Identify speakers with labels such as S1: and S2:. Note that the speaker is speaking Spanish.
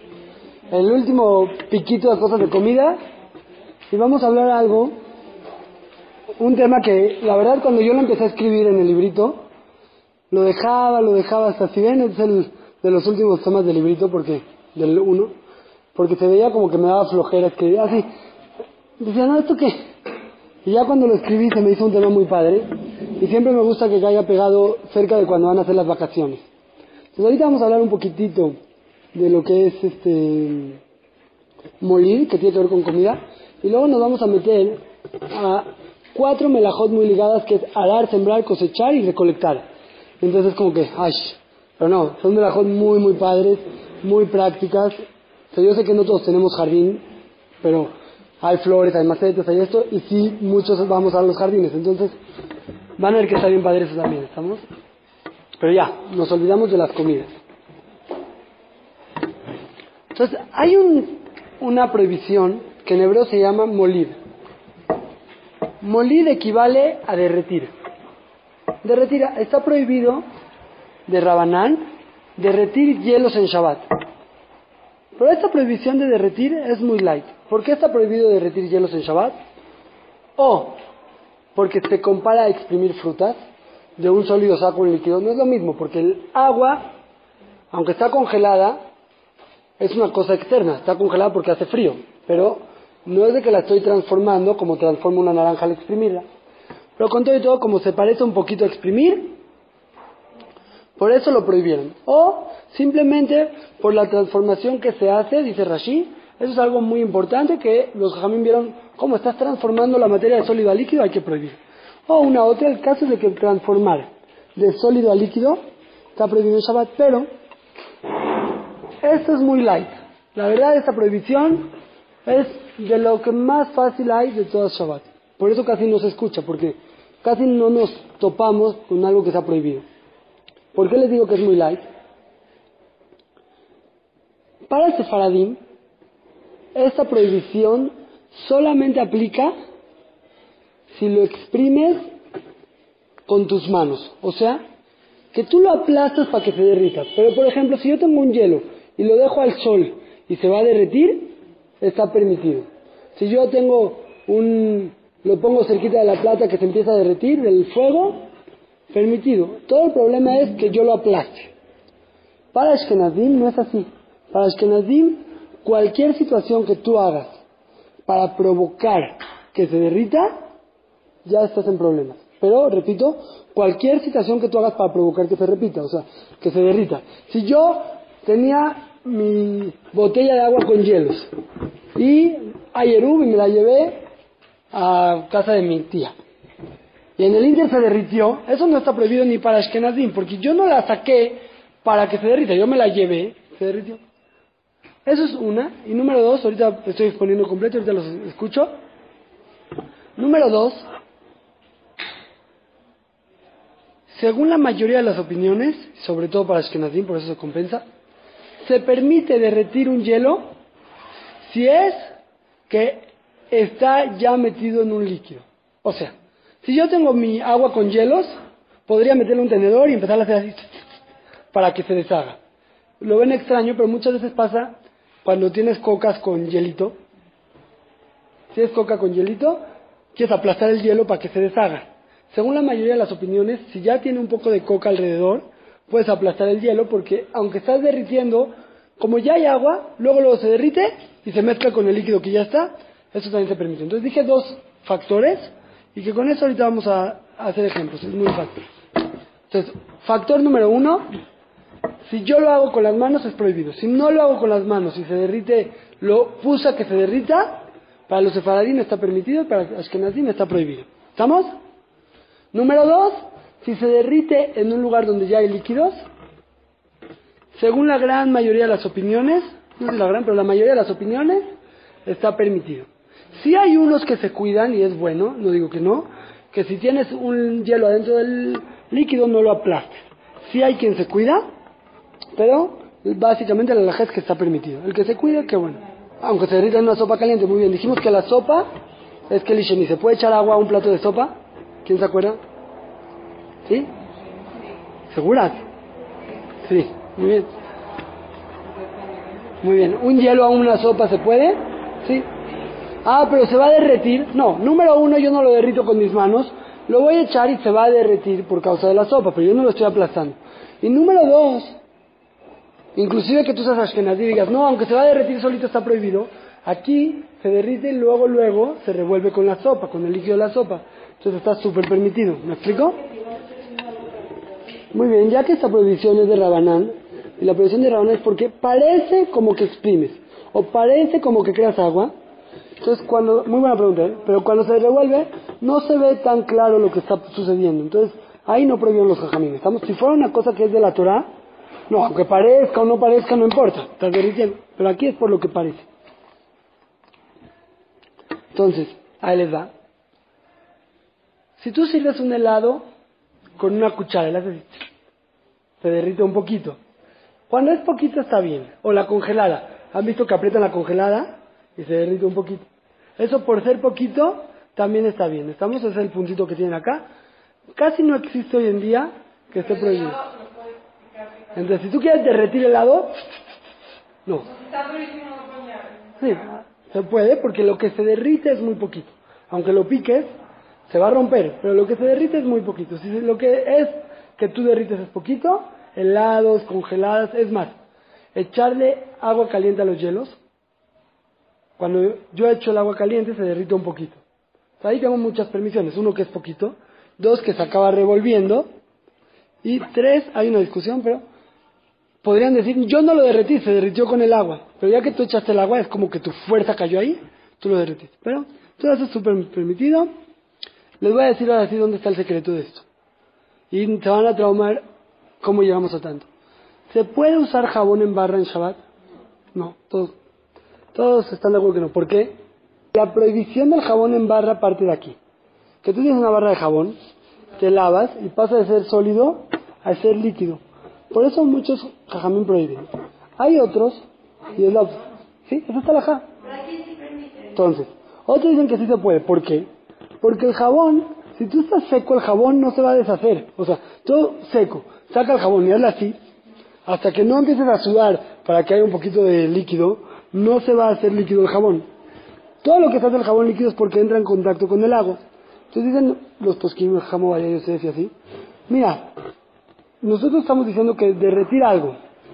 S1: El último piquito de cosas de comida. Y vamos a hablar algo, un tema que la verdad cuando yo lo empecé a escribir en el librito, lo dejaba, lo dejaba hasta si ven, es el de los últimos temas del librito porque, del uno, porque se veía como que me daba flojera escribir así. Decía, no, ¿esto qué? Y ya cuando lo escribí se me hizo un tema muy padre y siempre me gusta que caiga pegado cerca de cuando van a hacer las vacaciones. Entonces ahorita vamos a hablar un poquitito de lo que es este molir, que tiene que ver con comida, y luego nos vamos a meter a cuatro melajot muy ligadas que es arar, sembrar, cosechar y recolectar. Entonces como que, ay, pero no, son melajot muy, muy padres, muy prácticas. O yo sé que no todos tenemos jardín, pero hay flores, hay macetas, hay esto, y sí, muchos vamos a los jardines. Entonces, van a ver que está bien padre eso también, ¿estamos? Pero ya, nos olvidamos de las comidas. Entonces, hay un, una prohibición que en hebreo se llama molid. Molid equivale a derretir. Derretir, está prohibido de Rabanán derretir hielos en Shabbat. Pero esta prohibición de derretir es muy light. ¿Por qué está prohibido derretir hielos en Shabbat? O porque se compara a exprimir frutas de un sólido saco un líquido. No es lo mismo, porque el agua, aunque está congelada, es una cosa externa. Está congelada porque hace frío. Pero no es de que la estoy transformando como transforma una naranja al exprimirla. Pero con todo y todo, como se parece un poquito a exprimir, por eso lo prohibieron. O simplemente por la transformación que se hace, dice Rashi, eso es algo muy importante que los jamín vieron cómo estás transformando la materia de sólido a líquido, hay que prohibir. O una otra, el caso de que transformar de sólido a líquido está prohibido en Shabbat, pero esto es muy light. La verdad, esta prohibición es de lo que más fácil hay de todas Shabbat. Por eso casi no se escucha, porque casi no nos topamos con algo que está prohibido. ¿Por qué les digo que es muy light? Para el Sefaradim, esta prohibición solamente aplica si lo exprimes con tus manos. O sea, que tú lo aplastas para que se derrita. Pero, por ejemplo, si yo tengo un hielo y lo dejo al sol y se va a derretir, está permitido. Si yo tengo un... lo pongo cerquita de la plata que se empieza a derretir del fuego, permitido. Todo el problema es que yo lo aplaste. Para Ashkenazim no es así. Para Ashkenazim, cualquier situación que tú hagas para provocar que se derrita, ya estás en problemas. Pero, repito, cualquier situación que tú hagas para provocar que se repita, o sea, que se derrita. Si yo tenía mi botella de agua con hielos y ayer y me la llevé a casa de mi tía. Y en el Inter se derritió, eso no está prohibido ni para Ashkenazim, porque yo no la saqué para que se derrita, yo me la llevé, se derritió. Eso es una. Y número dos, ahorita estoy exponiendo completo, ahorita los escucho. Número dos, según la mayoría de las opiniones, sobre todo para Ashkenazim, por eso se compensa, se permite derretir un hielo si es que está ya metido en un líquido. O sea, si yo tengo mi agua con hielos, podría meterle un tenedor y empezar a hacer así para que se deshaga. Lo ven extraño, pero muchas veces pasa cuando tienes cocas con hielito. Si es coca con hielito, quieres aplastar el hielo para que se deshaga. Según la mayoría de las opiniones, si ya tiene un poco de coca alrededor, puedes aplastar el hielo porque aunque estás derritiendo, como ya hay agua, luego luego se derrite y se mezcla con el líquido que ya está, eso también se permite. Entonces dije dos factores y que con eso ahorita vamos a, hacer ejemplos, es muy fácil. Entonces, factor número uno, si yo lo hago con las manos es prohibido. Si no lo hago con las manos y se derrite, lo puse que se derrita, para los sefaradín está permitido, para los ashkenazim está prohibido. ¿Estamos? Número dos, si se derrite en un lugar donde ya hay líquidos, según la gran mayoría de las opiniones, no es la gran, pero la mayoría de las opiniones, está permitido. Si hay unos que se cuidan, y es bueno, no digo que no, que si tienes un hielo adentro del líquido no lo aplastes. Si hay quien se cuida, pero básicamente la laja es que está permitido. El que se cuida, qué bueno. Aunque se derrita en una sopa caliente, muy bien. Dijimos que la sopa es que ni ¿Se puede echar agua a un plato de sopa? ¿Quién se acuerda? ¿Sí? ¿Seguras? Sí, muy bien. Muy bien. ¿Un hielo a una sopa se puede? Sí. Ah, pero se va a derretir. No, número uno, yo no lo derrito con mis manos. Lo voy a echar y se va a derretir por causa de la sopa, pero yo no lo estoy aplastando. Y número dos, inclusive que tú seas ashkenazí y digas, no, aunque se va a derretir solito está prohibido. Aquí se derrite y luego, luego se revuelve con la sopa, con el líquido de la sopa. Entonces está súper permitido. ¿Me explico? Muy bien, ya que esta prohibición es de Rabanán, y la prohibición de Rabanán es porque parece como que exprimes, o parece como que creas agua, entonces cuando, muy buena pregunta, ¿eh? pero cuando se revuelve, no se ve tan claro lo que está sucediendo. Entonces, ahí no prohibieron los jajamines. Estamos, si fuera una cosa que es de la Torah, no, aunque parezca o no parezca, no importa, estás derritiendo. Pero aquí es por lo que parece. Entonces, ahí les va. Si tú sirves un helado con una cuchara, le haces se derrite un poquito. Cuando es poquito está bien. O la congelada. ¿Han visto que aprietan la congelada y se derrite un poquito? Eso por ser poquito también está bien. Estamos, ese es el puntito que tienen acá. Casi no existe hoy en día que esté prohibido. Entonces, si tú quieres derretir helado, no. Sí, se puede porque lo que se derrite es muy poquito. Aunque lo piques, se va a romper, pero lo que se derrite es muy poquito. Si lo que es que tú derrites es poquito, helados, congeladas, es más, echarle agua caliente a los hielos. Cuando yo echo el agua caliente se derrite un poquito. Ahí tengo muchas permisiones. Uno que es poquito, dos que se acaba revolviendo y tres, hay una discusión, pero podrían decir, yo no lo derretí, se derritió con el agua. Pero ya que tú echaste el agua, es como que tu fuerza cayó ahí, tú lo derretiste. Pero todo eso es súper permitido. Les voy a decir ahora sí dónde está el secreto de esto. Y se van a traumar cómo llegamos a tanto. ¿Se puede usar jabón en barra en Shabbat? No, todos, todos están de acuerdo que no. ¿Por qué? La prohibición del jabón en barra parte de aquí. Que tú tienes una barra de jabón, te lavas y pasa de ser sólido a ser líquido. Por eso muchos jajamín prohíben. Hay otros, y es la ¿Sí? Esa está la. Entonces, otros dicen que sí se puede. ¿Por qué? Porque el jabón, si tú estás seco, el jabón no se va a deshacer. O sea, todo seco. Saca el jabón y hazlo así. Hasta que no empieces a sudar para que haya un poquito de líquido, no se va a hacer líquido el jabón. Todo lo que se hace el jabón líquido es porque entra en contacto con el agua. Entonces dicen los posquín, jamón, vaya Yosef y así. Mira, nosotros estamos diciendo que derretir algo,